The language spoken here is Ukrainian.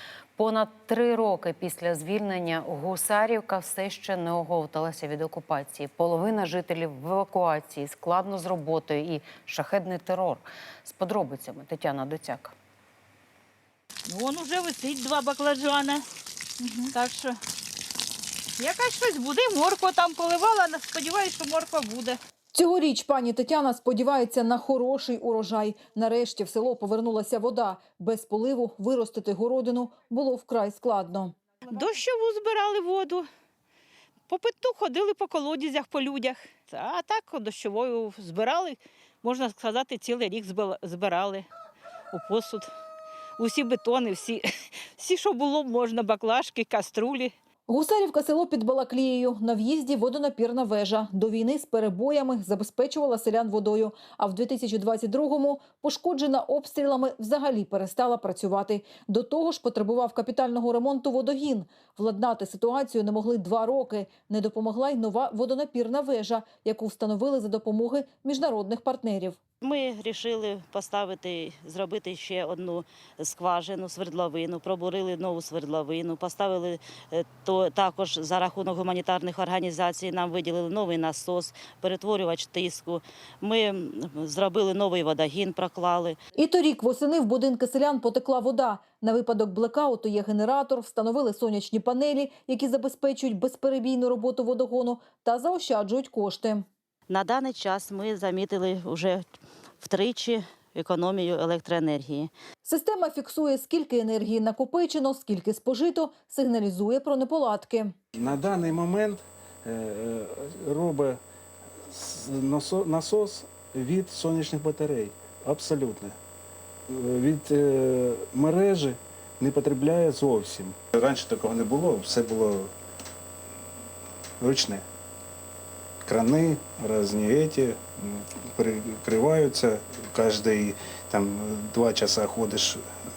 Понад три роки після звільнення Гусарівка все ще не оговталася від окупації. Половина жителів в евакуації, складно з роботою і шахедний терор. З подробицями Тетяна Доцяк. Вон уже висить два баклажани. Так що якась щось буде. Морква там поливала, але сподіваюся, що морква буде. Цьогоріч пані Тетяна сподівається на хороший урожай. Нарешті в село повернулася вода. Без поливу виростити городину було вкрай складно. Дощову збирали воду. По питу ходили по колодязях, по людях. А так дощовою збирали, можна сказати, цілий рік збирали у посуд. Усі бетони, всі, всі, що було, можна, баклажки, каструлі. Гусарівка село під Балаклією. На в'їзді водонапірна вежа. До війни з перебоями забезпечувала селян водою. А в 2022-му пошкоджена обстрілами взагалі перестала працювати. До того ж потребував капітального ремонту водогін. Владнати ситуацію не могли два роки. Не допомогла й нова водонапірна вежа, яку встановили за допомоги міжнародних партнерів. Ми вирішили поставити, зробити ще одну скважину, свердловину, пробурили нову свердловину, поставили е, то також за рахунок гуманітарних організацій. Нам виділили новий насос, перетворювач тиску. Ми зробили новий водогін, проклали. І торік восени в будинки селян потекла вода. На випадок блекауту є генератор, встановили сонячні панелі, які забезпечують безперебійну роботу водогону та заощаджують кошти. На даний час ми замітили вже втричі економію електроенергії. Система фіксує, скільки енергії накопичено, скільки спожито, сигналізує про неполадки. На даний момент е, е, робить насос від сонячних батарей. Абсолютно. Від е, мережі не потребляє зовсім. Раніше такого не було, все було ручне. Крани, різні еті, прикриваються. перекриваються. Там, два часа ходиш,